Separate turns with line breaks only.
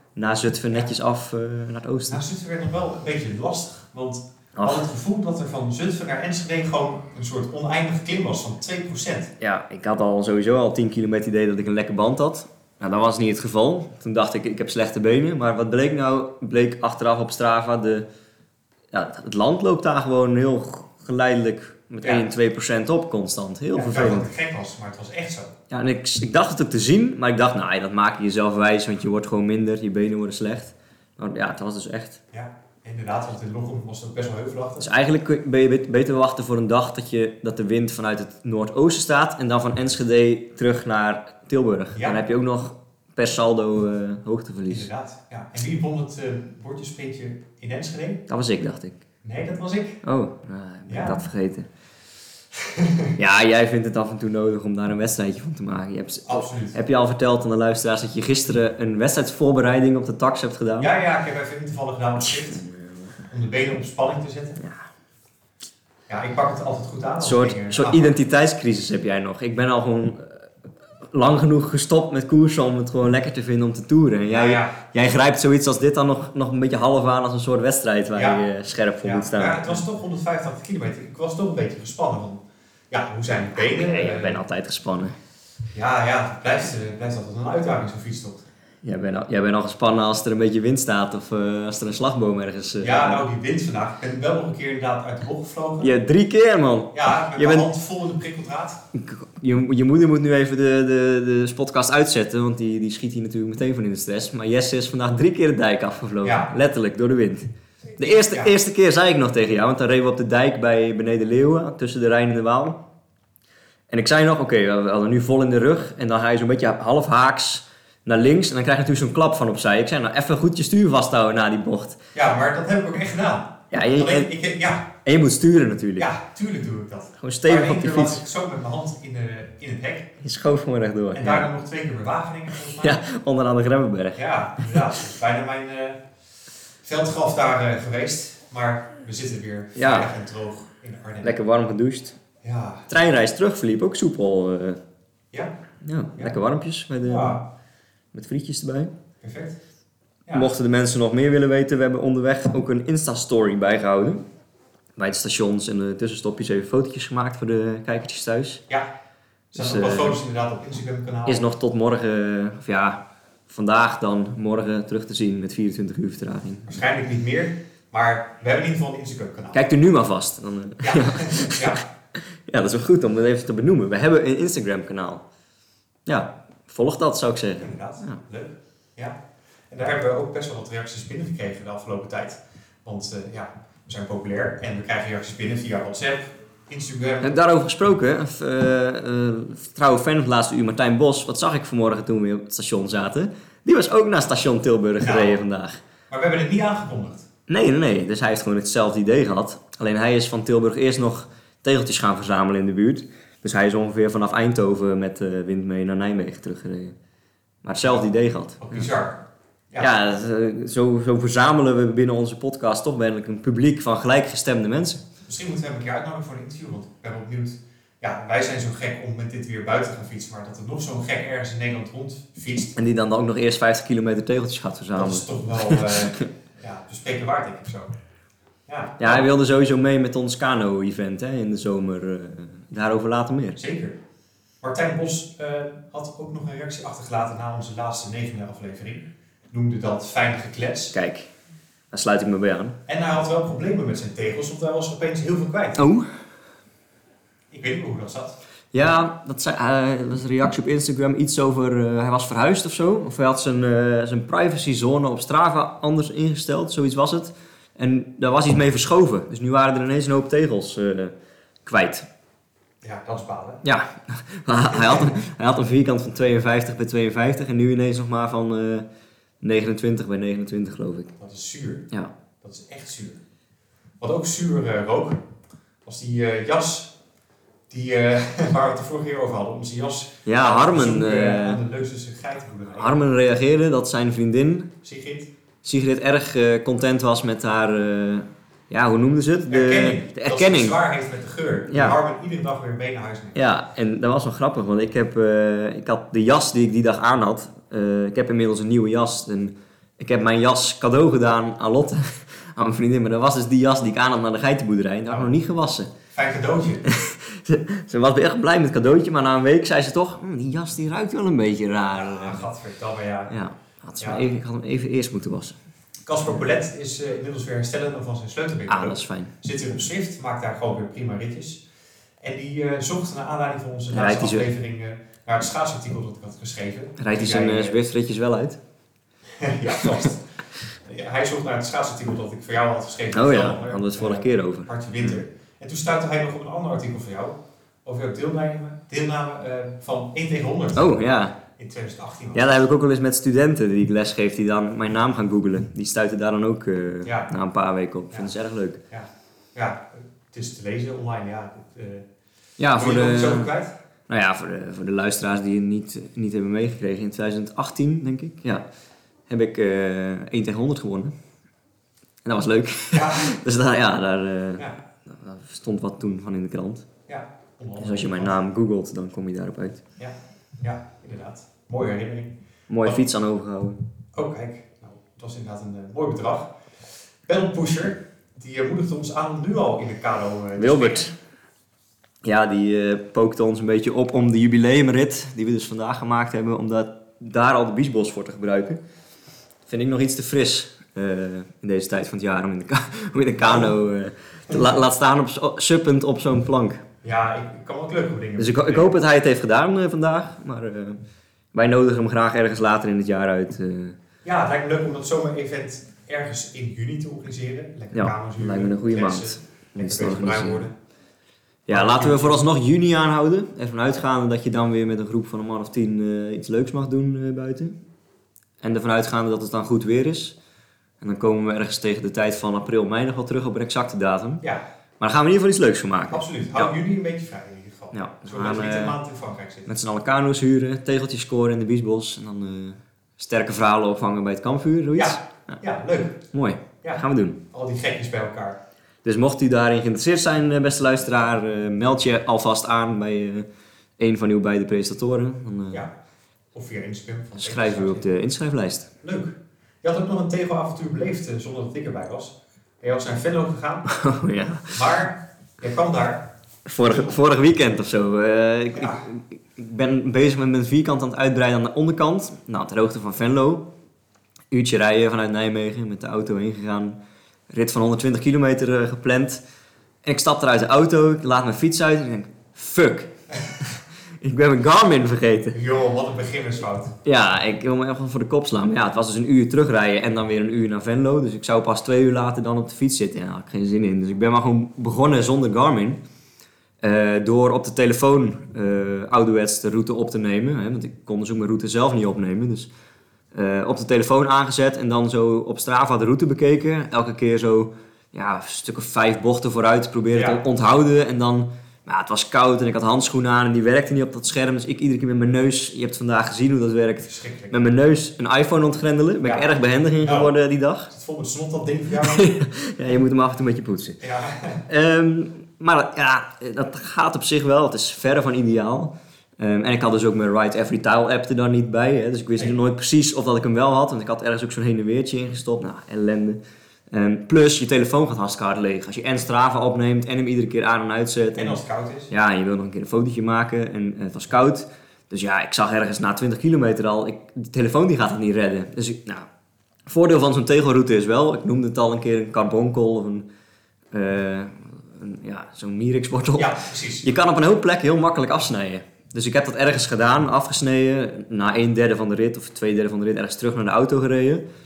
Na Zutphen netjes af eh, naar het oosten.
nou, Zutphen werd nog wel een beetje lastig. Want we hadden
Ach,
het gevoel dat er van Zutphen naar Enschede gewoon een soort oneindige klim was van 2%.
ja, ik had al sowieso al 10 kilometer idee dat ik een lekke band had. Nou, dat was niet het geval. Toen dacht ik, ik heb slechte benen. Maar wat bleek nou? Bleek achteraf op Strava, de, ja, het land loopt daar gewoon heel g- geleidelijk met
Ja.
1, 2 procent op constant. Heel
Ja, ik dacht dat
vervelend.
het gek was, maar het was echt zo.
Ja, en ik, ik dacht het ook te zien, maar ik dacht, nou, dat maak je jezelf wijs, want je wordt gewoon minder, je benen worden slecht. Maar ja, het was dus echt.
Inderdaad, want in Lochem was het ook best wel heuvelachtig.
Dus eigenlijk ben je bet- beter wachten voor een dag dat, je, dat de wind vanuit het noordoosten staat en dan van Enschede terug naar Tilburg.
Ja.
Dan heb je ook nog per saldo eh, hoogteverlies.
Inderdaad, ja. En wie won het eh bordjesprintje in Enschede?
Dat was ik, dacht ik.
Nee, dat was ik.
Oh, nou, ik ben
Ja.
dat vergeten. ja, jij vindt het af en toe nodig om daar een wedstrijdje van te maken. Je hebt,
Absoluut.
heb je al verteld aan de luisteraars dat je gisteren een wedstrijdvoorbereiding op de tax hebt gedaan?
Ja, ja, ik heb even intervallen gedaan op schrift. Om de benen op spanning te zetten. Ja, ik pak het altijd goed aan.
Een
als
soort,
dingen-
soort
Ah,
identiteitscrisis heb jij nog. Ik ben al gewoon eh, lang genoeg gestopt met koersen om het gewoon lekker te vinden om te toeren. En
Ja,
jij,
ja,
jij grijpt zoiets als dit dan nog, nog een beetje half aan als een soort wedstrijd waar
Ja.
je eh, scherp voor
ja.
moet staan.
Maar het was toch 185 kilometer. Ik was toch een beetje gespannen. van, ja, hoe zijn de benen?
Nee, jij
Eh,
bent altijd gespannen.
ja, ja, het blijft, eh, het blijft altijd een uitdaging zo'n fietstocht.
Jij bent, al, jij bent al gespannen als er een beetje wind staat of eh, als er een slagboom ergens... eh,
ja, nou die wind vandaag. Ik ben wel nog een keer inderdaad uit de bocht gevlogen.
Je, drie keer man.
Ja, met
Je
mijn
bent-
hand vol in de prikkeldraad.
Je, je moeder moet nu even de, de, de podcast uitzetten, want die, die schiet hier natuurlijk meteen van in de stress. Maar Jesse is vandaag drie keer de dijk afgevlogen.
Ja.
Letterlijk, door de wind. De eerste,
Ja.
eerste keer zei ik nog tegen jou, want dan reden we op de dijk bij Beneden Leeuwen, tussen de Rijn en de Waal. En ik zei nog, oké, we hadden nu vol in de rug. En dan ga je zo'n beetje half haaks naar links. En dan krijg je natuurlijk zo'n klap van opzij. Ik zei, nou even goed je stuur vasthouden na die bocht.
Ja, maar dat heb ik ook echt gedaan.
Ja, je-
Alleen,
en,
ik, ja,
en je moet sturen natuurlijk.
ja, tuurlijk doe ik dat.
Gewoon stevig
Maar één
op die
keer
fiets.
was ik zo met mijn hand in, de, in het hek.
Je schoof gewoon rechtdoor.
En
Ja.
daarna nog twee keer bij Wageningen volgens mij.
ja, onderaan de Gremmenberg.
Ja, inderdaad. Dat is bijna mijn eh, veldgraf daar eh, geweest. Maar we zitten weer
Ja.
veilig en droog in Arnhem.
Lekker warm gedoucht.
Ja.
treinreis terug verliep ook soepel. eh.
Ja?
ja,
Ja.
lekker warmpjes met, eh,
ja,
met frietjes erbij.
perfect. Ja.
Mochten de mensen nog meer willen weten, we hebben onderweg ook een Insta-story bijgehouden. bij de stations en de tussenstopjes even fotootjes gemaakt voor de kijkertjes thuis.
Er
Dus,
zijn ook
eh,
wat foto's inderdaad op Instagram-kanaal.
Is nog tot morgen, of ja, vandaag dan, morgen terug te zien met 24 uur vertraging.
Waarschijnlijk niet meer, maar we hebben in ieder geval een Instagram-kanaal.
Kijk er nu maar vast. Dan, eh,
Ja, ja.
ja, dat is wel goed om dat even te benoemen. We hebben een Instagram kanaal. Ja, volg dat zou ik zeggen.
inderdaad.
Ja.
Leuk. Ja. En daar hebben we ook best wel wat reacties binnengekregen de afgelopen tijd. Want eh, ja, we zijn populair en we krijgen reacties binnen via WhatsApp, Instagram.
En daarover gesproken, v- eh, eh, trouwe fan van het laatste uur, Martijn Bos. Wat zag ik vanmorgen toen we op het station zaten? Die was ook naar station Tilburg
Nou.
gereden vandaag.
Maar we hebben het niet aangekondigd.
Nee, nee, nee. Dus hij heeft gewoon hetzelfde idee gehad. Alleen hij is van Tilburg eerst nog tegeltjes gaan verzamelen in de buurt. Dus hij is ongeveer vanaf Eindhoven met eh, wind mee naar Nijmegen teruggereden. Maar hetzelfde idee gehad.
Wat bizar.
Ja,
Ja.
dat, eh, zo, zo verzamelen we binnen onze podcast toch eigenlijk een publiek van gelijkgestemde mensen.
Misschien moeten we hem een keer uitnodigen voor een interview, want ik ben wel benieuwd. Ja, wij zijn zo gek om met dit weer buiten te gaan fietsen, maar dat er nog zo'n gek ergens in Nederland rondfietst,
En die dan ook nog eerst 50 kilometer tegeltjes gaat
dat
verzamelen.
is toch wel eh ja, bespreken waard, denk ik zo. Ja,
Ja, hij wilde sowieso mee met ons kano-event hè, in de zomer. eh, daarover later meer.
zeker. Martijn Bos eh, had ook nog een reactie achtergelaten na onze laatste negende aflevering. Noemde dat fijn geklets.
Kijk, daar sluit ik me bij aan.
En hij had wel problemen met zijn tegels, want hij was opeens heel veel kwijt.
Oh?
Ik weet niet meer hoe dat zat.
Ja, dat zei, eh, was een reactie op Instagram. Iets over, eh, hij was verhuisd of zo. Of hij had zijn, eh, zijn privacyzone op Strava anders ingesteld. Zoiets was het. En daar was iets mee verschoven. Dus nu waren er ineens een hoop tegels eh, kwijt.
Ja, dat is balen.
Ja, hij had, een- hij had een vierkant van 52 bij 52 en nu ineens nog maar van eh, 29 bij 29 geloof ik.
Dat is zuur.
Ja.
Dat is echt zuur. Wat ook zuur eh rook, was die eh, jas die, eh, waar we het de vorige keer over hadden. Onze jas.
Ja,
Zoek,
Harmen,
eh,
eh,
aan de Leuzense geitenboerderij.
Harmen reageerde dat zijn vriendin
Sigrid.
Sigrid erg eh, content was met haar, eh, ja hoe noemde ze het?
De erkenning.
de
Dat ze
erkenning.
zwaar heeft met de geur. Die
Ja.
Harmen iedere dag weer mee naar huis neemt.
Ja, en dat was wel grappig, want ik, heb, eh, ik had de jas die ik die dag aan had. eh, ik heb inmiddels een nieuwe jas. En ik heb mijn jas cadeau gedaan aan Lotte, aan mijn vriendin. Maar dat was dus die jas die ik aan had naar de geitenboerderij. En dat had ik nog niet gewassen.
Fijn cadeautje.
Ze was echt blij met het cadeautje, maar na een week zei ze toch... "Hm, die jas die ruikt wel een beetje
Ah,
raar.
gadverdamme ja.
Ja, had ze
Ja.
maar even, ik had hem even eerst moeten wassen.
Casper Polet is eh, inmiddels weer herstellende van zijn sleutelbeen.
Ah, dat is fijn.
Zit weer op schrift, maakt daar gewoon weer prima ritjes. En die eh, zocht naar aanleiding van onze
Rijdt
laatste
hij zo-
aflevering eh, naar het schaatsartikel dat ik had geschreven.
Rijdt hij
Die
zijn eh,
zei,
uh,
eh,
Zwift-ritjes wel uit?
ja, vast. Ja, hij zocht naar het schaatsartikel dat ik voor jou had geschreven.
Oh ja,
Van, eh,
hadden we het vorige
eh,
keer over.
Hartje Winter. En toen stuitte hij nog op een ander artikel voor jou. Over jouw deelname, deelname eh, van 1 tegen 100
Oh ja.
in 2018. was
ja, dat heb ik ook wel eens met studenten die ik lesgeef die dan mijn naam gaan googelen. Die stuiten daar dan ook eh,
Ja.
na een paar weken op. Ik
Ja.
vind het erg leuk.
Ja, het is te lezen online. Ja, Eh,
Ja,
wil
voor
je nog iets
de,
over kwijt?
nou ja, voor de, voor de luisteraars die het niet, niet hebben meegekregen in 2018, denk ik. Ja, heb ik eh 1 tegen 100 gewonnen. En dat was leuk.
Ja,
Dus daar, ja, daar, eh,
ja,
daar stond wat toen van in de krant.
ja.
Dus als je mijn naam googelt, dan kom je daarop uit.
Ja, inderdaad. Mooie herinnering.
Mooie
Oh.
fiets aan overgehouden.
Oh, kijk. Nou, het was inderdaad een eh, mooi bedrag. Pedal Pusher, die eh, moedigde ons aan om nu al in de kado... eh, te
Wilbert. Ja, die eh, pookte ons een beetje op om de jubileumrit die we dus vandaag gemaakt hebben, om dat, daar al de biesbos voor te gebruiken. Vind ik nog iets te fris eh, in deze tijd van het jaar om in de, ka- om in de kano eh, te la- laat staan op zo- suppend op zo'n plank.
Ja, ik, ik kan ook leuke dingen
Dus ik, ho- ik hoop dat hij het heeft gedaan eh, vandaag, maar eh, wij nodigen hem graag ergens later in het jaar uit. eh.
Ja, het lijkt me leuk om dat zomer-event ergens in juni te organiseren. Lekker
Ja,
kamers huren,
lijkt me een goede
mensen,
maand. om iets te
Lekker bezig bruin
organiseren.
worden.
Ja, laten we vooralsnog juni aanhouden. Ervan uitgaande dat je dan weer met een groep van een man of tien eh, iets leuks mag doen eh, buiten. En ervan uitgaande dat het dan goed weer is. En dan komen we ergens tegen de tijd van april, mei nog wel terug op een exacte datum.
Ja,
Maar daar gaan we in ieder geval iets leuks van maken.
absoluut. Hou juni een beetje vrij in ieder geval.
Ja, we
Zodat
gaan
we niet een
eh,
maand in Frankrijk zitten.
met z'n allen kano's huren, tegeltjes scoren in de biesbos. En dan eh, sterke verhalen opvangen bij het kampvuur, zoiets.
Ja, ja, leuk.
Mooi,
Ja.
gaan we doen.
Al die gekjes bij elkaar.
Dus mocht u daarin geïnteresseerd zijn, eh, beste luisteraar, eh, meld je alvast aan bij eh een van uw beide presentatoren. Dan eh,
Ja. Of via Instagram. Van
schrijven we op de inschrijflijst.
Leuk. Je had ook nog een tegelavontuur beleefd eh, zonder dat ik erbij was. Ben je ook naar Venlo gegaan?
Oh, ja.
Maar jij kwam daar.
Vorig, vorig weekend of zo. eh, ik,
Ja.
ik, ik ben bezig met mijn vierkant aan het uitbreiden aan de onderkant. Nou, ter hoogte van Venlo. Uurtje rijden vanuit Nijmegen, met de auto heen gegaan. Rit van 120 kilometer eh, gepland. En ik stap eruit de auto, ik laat mijn fiets uit en ik denk, fuck. ik ben mijn Garmin vergeten.
Joh, wat een beginnersfout.
Ja, ik wil me echt wel voor de kop slaan. Maar ja, het was dus een uur terugrijden en dan weer een uur naar Venlo. Dus ik zou pas twee uur later dan op de fiets zitten. Ja, daar had ik geen zin in. Dus ik ben maar gewoon begonnen zonder Garmin. Eh, door op de telefoon eh ouderwets de route op te nemen. Hè, want ik kon dus ook mijn route zelf niet opnemen. Dus eh, op de telefoon aangezet en dan zo op Strava de route bekeken. Elke keer zo ja, een stuk of vijf bochten vooruit proberen
Ja.
te onthouden. En dan, maar het was koud en ik had handschoenen aan en die werkte niet op dat scherm. Dus ik iedere keer met mijn neus, je hebt vandaag gezien hoe dat werkt
Verschrikkelijk.
met mijn neus een iPhone ontgrendelen. Ben ik
Ja.
erg behendig in
Ja.
geworden die dag.
Is het vol met snot dat ding voor jou?
Ja, je moet hem af en toe met je poetsen.
ja.
Ehm, maar dat- ja, dat gaat op zich wel. Het is verre van ideaal. Ehm, en ik had dus ook mijn Ride Every Tile app er dan niet bij. Hè? Dus ik wist
Nee.
nooit precies of dat ik hem wel had. Want ik had ergens ook zo'n heen en weertje ingestopt. Nou, ellende. Ehm, plus, je telefoon gaat hartstikke hard leeg. Als je en Strava opneemt en hem iedere keer aan en uitzet.
En als het koud is.
Ja, en je wil nog een keer een fotootje maken en eh, het was koud. Dus ja, ik zag ergens na 20 kilometer al, ik, de telefoon die gaat het niet redden. Dus ik, nou, voordeel van zo'n tegelroute is wel, ik noemde het al een keer een carbonkool of een, eh, een ja, zo'n mierikswortel.
Ja, precies.
Je kan op een heel plek heel makkelijk afsnijden. Dus ik heb dat ergens gedaan, afgesneden, na een derde van de rit of twee derde van de rit ergens terug naar de auto gereden.